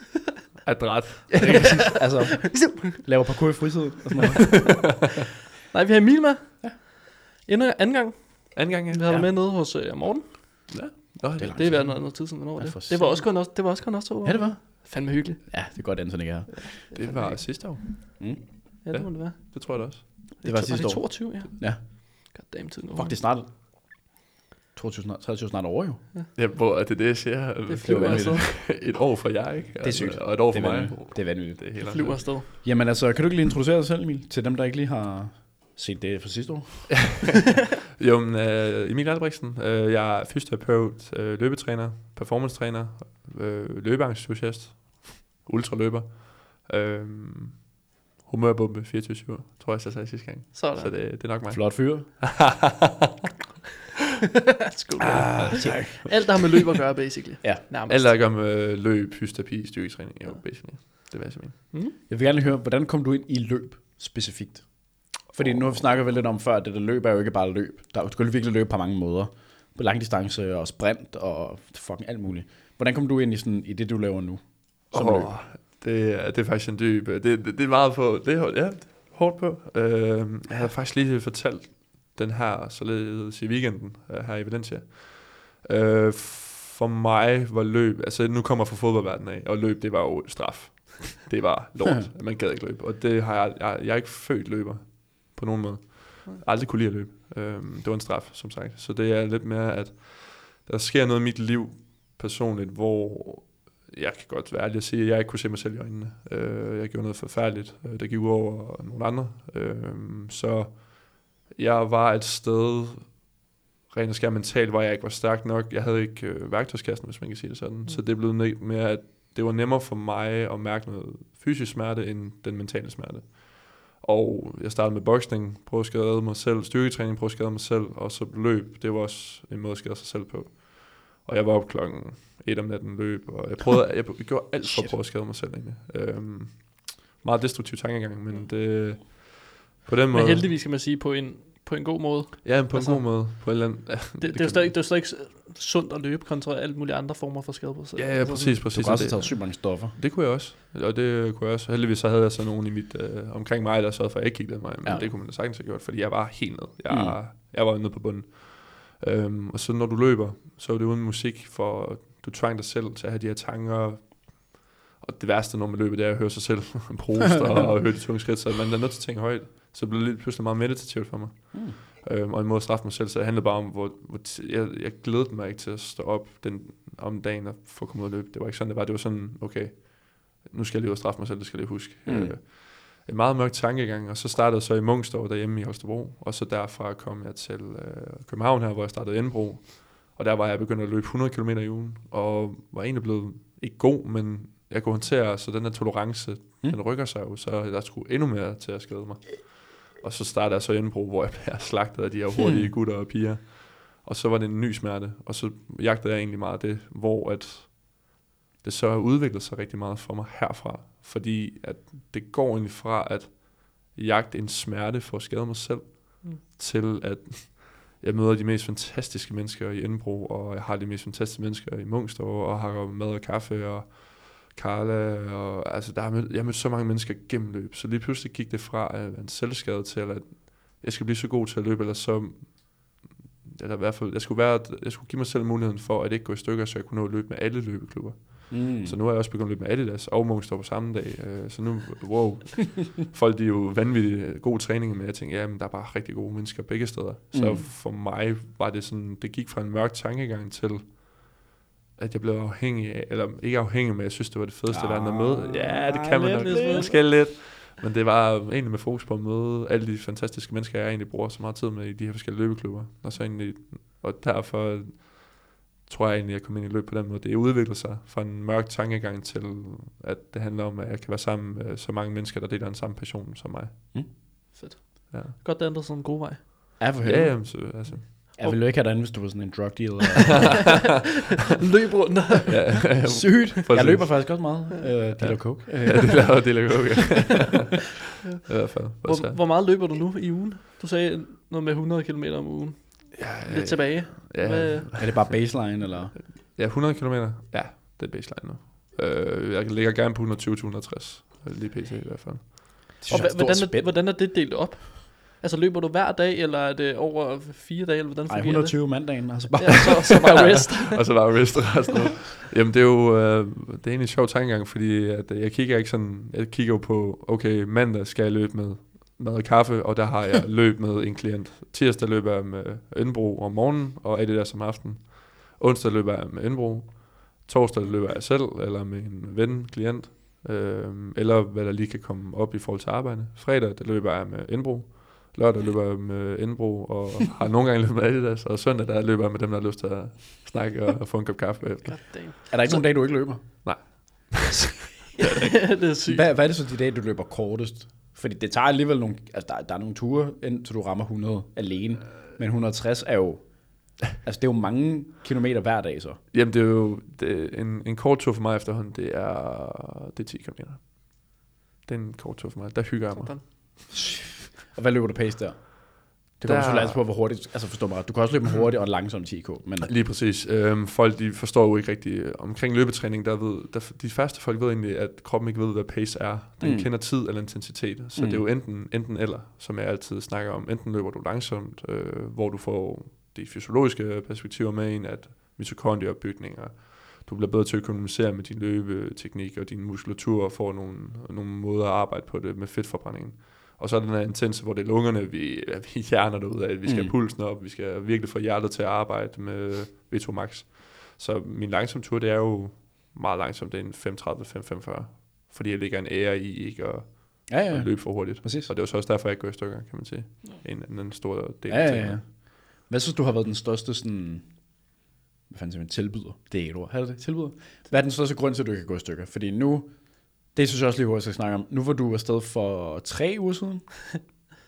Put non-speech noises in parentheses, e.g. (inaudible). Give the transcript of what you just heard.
(laughs) Adræt. altså, laver parkour i fritiden og sådan noget. (laughs) Nej, vi har Emil med. Ja. Endnu anden gang. Anden gang, ja. Vi havde ja. dig med nede hos øh, Morten. Nå, det er langt Det er siden. været noget, noget tid siden, hvornår Ja, det. for er. Det var også kun også, det var også kun også to år. Ja, det var. Fandme hyggeligt. Ja, det er godt, Anton ikke er her. Det var sidste år. Ja, det Ja. må det være. Det tror jeg da også. Det var sidste det år. 22, ja. Ja. God damn, tiden går Fuck, det er snart 22, snart- 23 snart over jo. Ja, hvor er det det, jeg siger? Det flyver vanvittigt. afsted. et år for jer, ikke? altså. Det er sygt. Og et år Det for er mig. vanvittigt. Det er vanvittigt. Det er helt Det flyver afsted. Jamen altså, kan du ikke lige introducere dig selv, Emil, til dem, der ikke lige har set det fra sidste år? Jo, men, øh, Emil Albrechtsen. Øh, jeg er fysioterapeut, øh, løbetræner, performance-træner, øh, løbeentusiast, ultraløber, øh, humørbombe 24-7, tror jeg, jeg sagde sidste gang. Sådan. Så det, det er nok mig. Flot fyr. Skål. Alt, der har med løb at gøre, basically. Ah, Ja. Nærmest. Alt, der gør med øh, løb, fysioterapi, styrketræning, jo, basically. Det var jeg simpelthen. Jeg vil gerne lige høre, hvordan kom du ind i løb specifikt? Fordi nu har vi snakket vel lidt om før, at det der løb er jo ikke bare løb. Der, du kan jo virkelig løbe på mange måder. På langdistance og sprint og fucking alt muligt. Hvordan kom du ind i, sådan, i det, du laver nu? Som Åh, løb? Det, er- det er faktisk en dyb... Det, det, det er meget på... Det er hårdt, ja, hårdt på. Øh, jeg havde faktisk lige fortalt den her således i weekenden øh, her i Valencia. Øh, for mig var løb... Altså, nu kommer jeg fra fodboldverdenen af, og løb, det var jo straf. Det var (laughs) lort. Man gad ikke løbe. Og det har jeg, jeg... Jeg er ikke født løber på nogen måde. Aldrig kunne lide at løbe. Øh, det var en straf, som sagt. Så det er lidt mere, at der sker noget i mit liv personligt, hvor jeg kan godt være ærlig og sige, at jeg ikke kunne se mig selv i øjnene. Øh, jeg gjorde noget forfærdeligt, øh, der gik ud over nogle andre. Øh, så jeg var et sted, rent og skær mentalt, hvor jeg ikke var stærk nok. Jeg havde ikke øh, værktøjskassen, hvis man kan sige det sådan. Mm. Så det blev ne- mere, at det var nemmere for mig at mærke noget fysisk smerte, end den mentale smerte. Og jeg startede med boksning, prøvede at skade mig selv, styrketræning, prøvede at skade mig selv, og så løb. Det var også en måde at skade sig selv på. Og jeg var op klokken et om natten løb, og jeg, prøvede, jeg gjorde alt for at Shit. prøve at skade mig selv egentlig. Øhm, meget destruktiv tankegang, men det, på den måde... Men heldigvis kan man sige på en, på en god måde. Ja, men på Altså, en god måde. På en eller anden, ja, Det, det, det, er jo stadig, det er jo stadig ikke s- sundt at løbe kontra alle mulige andre former for skade på sig. Altså, Ja, ja, præcis, præcis. Du har og også have det, taget sygt mange stoffer. det kunne jeg også. Og det kunne jeg også. Heldigvis så havde jeg så nogen i mit, øh, omkring mig, der sørgede for, at jeg ikke kiggede mig. Men Ja. ja. det kunne man da sagtens have gjort, fordi jeg var helt ned. Jeg, mm. jeg var nede på bunden. Øhm, og så når du løber, så er det uden musik, for du tvang dig selv til at have de her tanker. Og det værste, når man løber, det er at høre sig selv (laughs) proste og, (laughs) og høre de tunge skridt, så man er nødt til at tænke højt. Så det blev lidt pludselig meget meditativt for mig. Mm. Øhm, og en måde at straffe mig selv, så det handlede bare om, hvor, hvor t- jeg, jeg glædede mig ikke til at stå op den, om dagen og få kommet ud og løbe. Det var ikke sådan, det var. Det var sådan, okay, nu skal jeg lige ud og straffe mig selv, det skal jeg lige huske. Mm. Mm. Øh, en meget mørk tankegang, og så startede jeg så i Mungstov derhjemme i Holstebro, og så derfra kom jeg til øh, København her, hvor jeg startede Indbro, og der var jeg begyndt at løbe 100 km i ugen, og var egentlig blevet ikke god, men jeg kunne håndtere, så den her tolerance, Mm. mm. den rykker sig jo, så der skulle endnu mere til at skade mig. Og så startede jeg så Indbro, hvor jeg blev slagtet af de her hurtige gutter og piger, og så var det en ny smerte, og så jagtede jeg egentlig meget det, hvor at det så har udviklet sig rigtig meget for mig herfra. Fordi at det går egentlig fra at jagte en smerte for at skade mig selv, Mm. mm. til at jeg møder de mest fantastiske mennesker i Indbro, og jeg har de mest fantastiske mennesker i Mungstov, og har mad og kaffe, og Carla, og altså der har mødt, jeg har mødt så mange mennesker gennem løb, så lige pludselig gik det fra at være en selvskade til, at jeg skal blive så god til at løbe, eller så eller i hvert fald, jeg skulle, være, jeg skulle give mig selv muligheden for at ikke gå i stykker, så jeg kunne nå at løbe med alle løbeklubber. Mm. Så nu har jeg også begyndt at løbe med Adidas og Monster på samme dag. øh, Så nu, (laughs) wow. Folk de er jo vanvittigt gode træninger, men jeg tænker, ja, men der er bare rigtig gode mennesker begge steder. Så Mm. mm. for mig var det sådan, det gik fra en mørk tankegang til, at jeg blev Ah, afhængig af, eller ikke afhængig, men jeg synes, det var det fedeste at være med. Ja, det kan man lidt, nok. lidt. Måske lidt. Men det var øh, egentlig med fokus på at møde alle de fantastiske mennesker, jeg egentlig bruger så meget tid med i de her forskellige løbeklubber. Og, så egentlig, og derfor øh, tror jeg egentlig, at jeg kom ind i løb på den måde. Det udvikler sig fra en mørk tankegang til, at det handler om, at jeg kan være sammen med så mange mennesker, der deler den samme passion som mig. Fedt. Ja, Godt, det ændrede sådan en god (laughs) vej. Ja, for ja helvede. jamen, så, altså, Jeg ville jo ikke have dig andet, hvis du var sådan en drug dealer. Løb rundt. ja, Sygt. Jeg (laughs) Præcis. løber faktisk også meget. Øh, dealer coke. ja, det laver det (laughs) laver okay. I hvert fald. Også Hvor, her. hvor meget løber du nu i ugen? Du sagde noget med 100 km om ugen. Ja, Lidt tilbage. ja, Hvad- Er det bare baseline, eller? ja, 100 km. Ja, det er baseline nu. Øh, jeg ligger gerne på 120-160. øh, Lige pt i hvert fald. Og hva- hvordan, er, hvordan er det delt op? Altså løber du hver dag, eller er det over fire dage, eller hvordan Ej, fungerer det? 120 mandagen, altså bare. Ja, så, så bare rest. og så bare rest resten. af- Jamen det er jo øh, det er egentlig en sjov tankegang, fordi at, øh, jeg kigger ikke sådan, jeg kigger jo på, okay, mandag skal jeg løbe med mad og kaffe, og der har jeg løb med en klient. Tirsdag løber jeg med Ønbro om morgenen, og er det der som aften. Onsdag løber jeg med Ønbro. Torsdag løber jeg selv, eller med en ven, klient, øh, eller hvad der lige kan komme op i forhold til arbejde. Fredag, der løber jeg med Ønbro. Lørdag løber jeg med Indbro, og har nogle gange løbet med Adidas, og søndag der løber jeg med dem, der har lyst til at snakke og få en kop kaffe bagefter. God (laughs) damn. (laughs) Er der ikke nogen dag, du ikke løber? det er sygt. Hvad, hvad er det så de dage, du løber kortest? Fordi det tager alligevel nogle... Altså, der, der er nogle ture, indtil du rammer 100 alene. Men 160 er jo... Altså, det er jo mange kilometer hver dag, så. Jamen, det er jo det er en, en kort tur for mig efterhånden, det er, det er 10 km. Det er en kort tur for mig, der hygger jeg mig. Sådan. Og hvad løber du pace der? Det kommer Der- selvfølgelig altid på, hvor hurtigt... Altså, forstå mig ret. Du kan også løbe hurtigt og langsomt 10K, men... Lige præcis. Øhm, folk de forstår jo ikke rigtigt. Omkring løbetræning, der ved, der, de første folk ved egentlig, at kroppen ikke ved, hvad pace er. Den Mm. mm. kender tid eller intensitet. Så Mm. mm. det er jo enten, enten eller, som jeg altid snakker om. Enten løber du langsomt, øh, hvor du får de fysiologiske perspektiver med ind, at mitokondrieopbygninger, du bliver bedre til at økonomisere med din løbeteknik og din muskulatur og får nogle, nogle måder at arbejde på det med fedtforbrændingen. Og så er den her intense, hvor det er lungerne, vi, vi hjerner det ud af, vi skal Mm. mm. pulsen op, vi skal virkelig få hjertet til at arbejde med V2 Max. Så min langsom tur, det er jo meget langsomt, det er en 5.30-5.45, fordi jeg ligger en ære i ikke at, Ja, ja, at ja. løbe for hurtigt. Præcis. Og det er jo så også derfor, jeg går i stykker, kan man sige. En, en, en stor del Ja, af ja, tingene. ja. Hvad synes du har været den største sådan... Hvad fanden siger man? Tilbyder. Det er ikke et ord. Har du det? Tilbyder? Hvad er den største grund til, at du ikke kan gå i stykker? Fordi nu... Det synes jeg også lige hurtigt, jeg skal snakke om. Nu var du afsted for tre uger (laughs) siden.